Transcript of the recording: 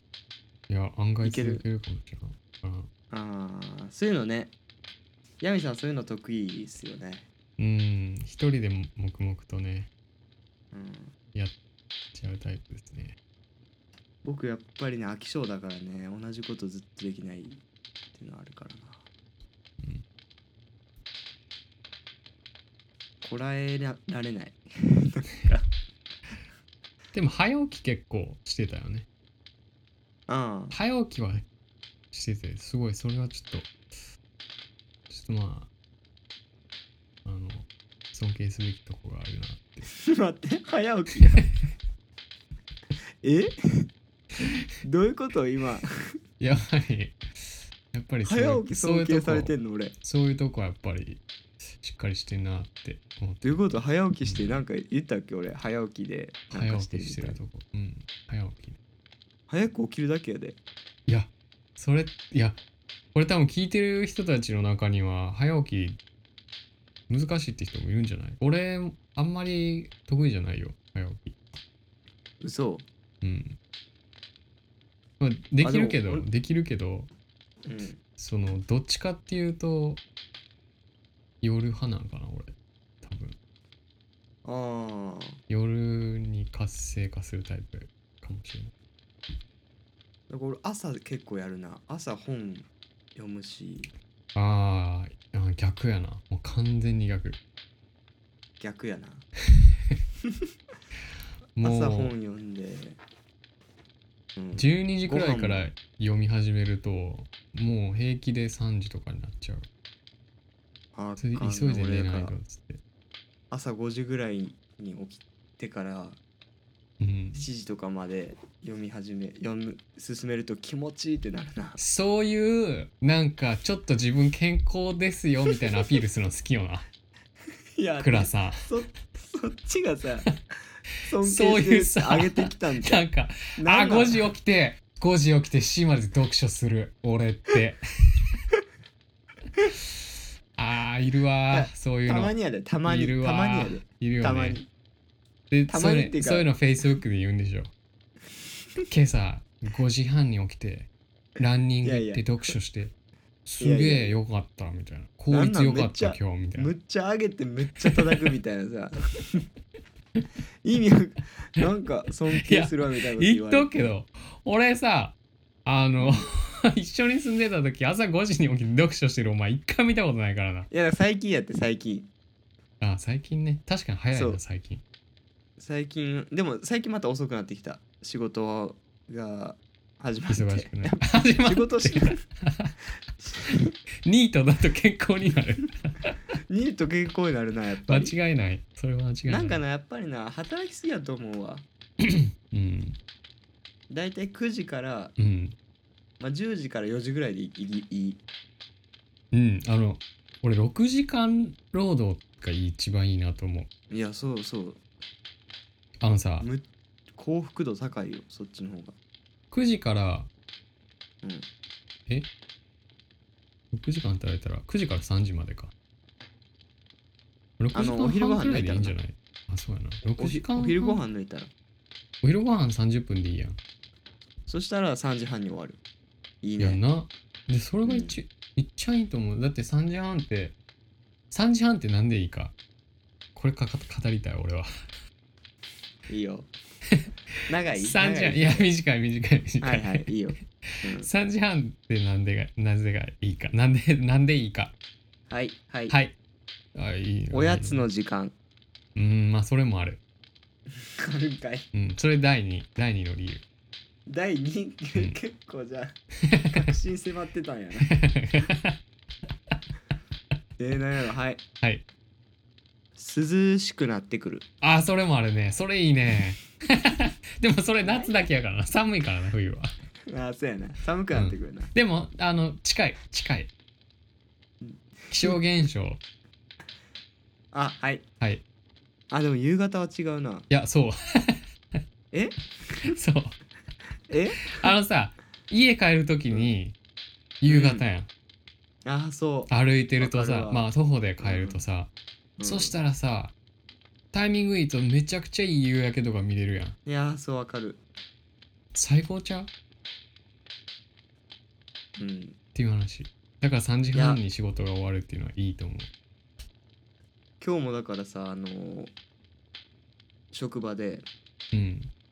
や案外いける続けるかもしれないからああそういうのねヤミさんそういうの得意っすよねうん一人でも黙々とねうんやっちゃうタイプですね僕やっぱりね飽き性だからね同じことずっとできないっていうのはあるからなうんこらえられないでも早起き結構してたよねああ早起きはしててすごいそれはちょっとちょっとまああの尊敬すべきとこがあるなって 待って早起きが えどういうこと今やはりやっぱりそういう早起き尊敬されてんの俺そういうとこそういうとこはやっぱりしっかりしてんなって思ってどういうこと早起きしてなんか言ったっけ俺早起きでなん早か起きしてるみたいとこうん早起き早く起きるだけやでいやそれいやこれ多分聞いてる人たちの中には早起き難しいって人もいるんじゃない俺あんまり得意じゃないよ早起き嘘うん。まあ、できるけあでど、も俺できるけど、うんその、どっちかっていうと、夜派なんかな、俺。多分。ああ夜に活性化するタイプかもしれない。だから俺朝結構やるな朝本読むしあーあ、逆やな。もう完全に逆。逆やなも朝本う、読んで、うん、 12時くらいかご飯ら読み始めると、もう平気で3時とかになっちゃう。あそれであの急いで寝俺だかないらとっつって。朝5時ぐらいに起きてからうん7。時とかまで読み始め読む進めると気持ちいいってなるな そういうなんかちょっと自分健康ですよみたいなアピールするの好きよ ないやクラさんそそっち がさ尊そういう敬してさ上げてきたんじゃなんんかなあんなの5時起きて5時起きて7まで読書する俺って あーいるいわやーそういうたのまにやでたまいにるわたーまにやでいるよねたまにでたまにっていうかそういうのそういうの Facebook で言うんで しょ今朝5時半に起きてランニングい行っやていや読書してすいやいげやえよかったみたいな効率よかったなんなんめっちゃ今日みたいなむっちゃ上げてむっちゃ叩くみたいなさ意味わなんか尊敬するわみたいなこと言言っわれとるくけど俺さあの 一緒に住んでた時朝5時に起きて読書してるお前一回見たことないからないや最近やって最近あ最近ね確かに早いそうな最近最近でも最近また遅くなってきた仕事が始まって忙しくね 始まっ 仕事しててからニートだと健康になる見ると健康になるなやっぱり間違いないそれは間違いなないんかなやっぱりな働きすぎやと思うわうんだいたい9時から、うんまあ、10時から4時ぐらいでいいいいうんあの俺6時間労働が一番いいなと思ういやそうそうあのさむ幸福度高いよそっちの方が9時からうん6時間働いたら9時から3時までか6時あの間お昼ご半飯くらいでいいん抜じゃいたらないあそうやな6お時ひ間お昼ご飯抜いたらお昼ご飯30分でいいやんそしたら3時半に終わるいいいやねなでそれが一、一番いいと思うだって3時半って3時半ってなんでいいかこれかか語りたい俺はいいよ 長い3時長半いや短い短い短い、はいはいいいよ、 3時半ってなんでがなぜがいいかなんでなんでいいかはいはい、はい。あいいおやつ。の時間うん、まあそれもある。あるんかいうん、それ第二第二の理由。第2うん結構じゃあ確信迫ってたん やなえー、なんやろはいはい。涼しくなってくるあそれもあるね。それいいね。 でもそれ夏だけやからな。寒いからな、冬は。あーそうやな寒くなってくるな、でも、あの、近い、近い。気象現象。あはいはい。いあでも夕方は違うなや、そう。 えそう。えあのさ、家帰るときに、夕方やん。あーそ歩いてるとわかるさわまあ徒歩で帰るとさ、う、うんそしたらさタイミングいいとめちゃくちゃいい夕焼けとか見れるやんいやーそうわかる最高ちゃうっうんていう話だから3時半に仕事が終わるっていうのはいいと思う今日もだからさあのー職場でうん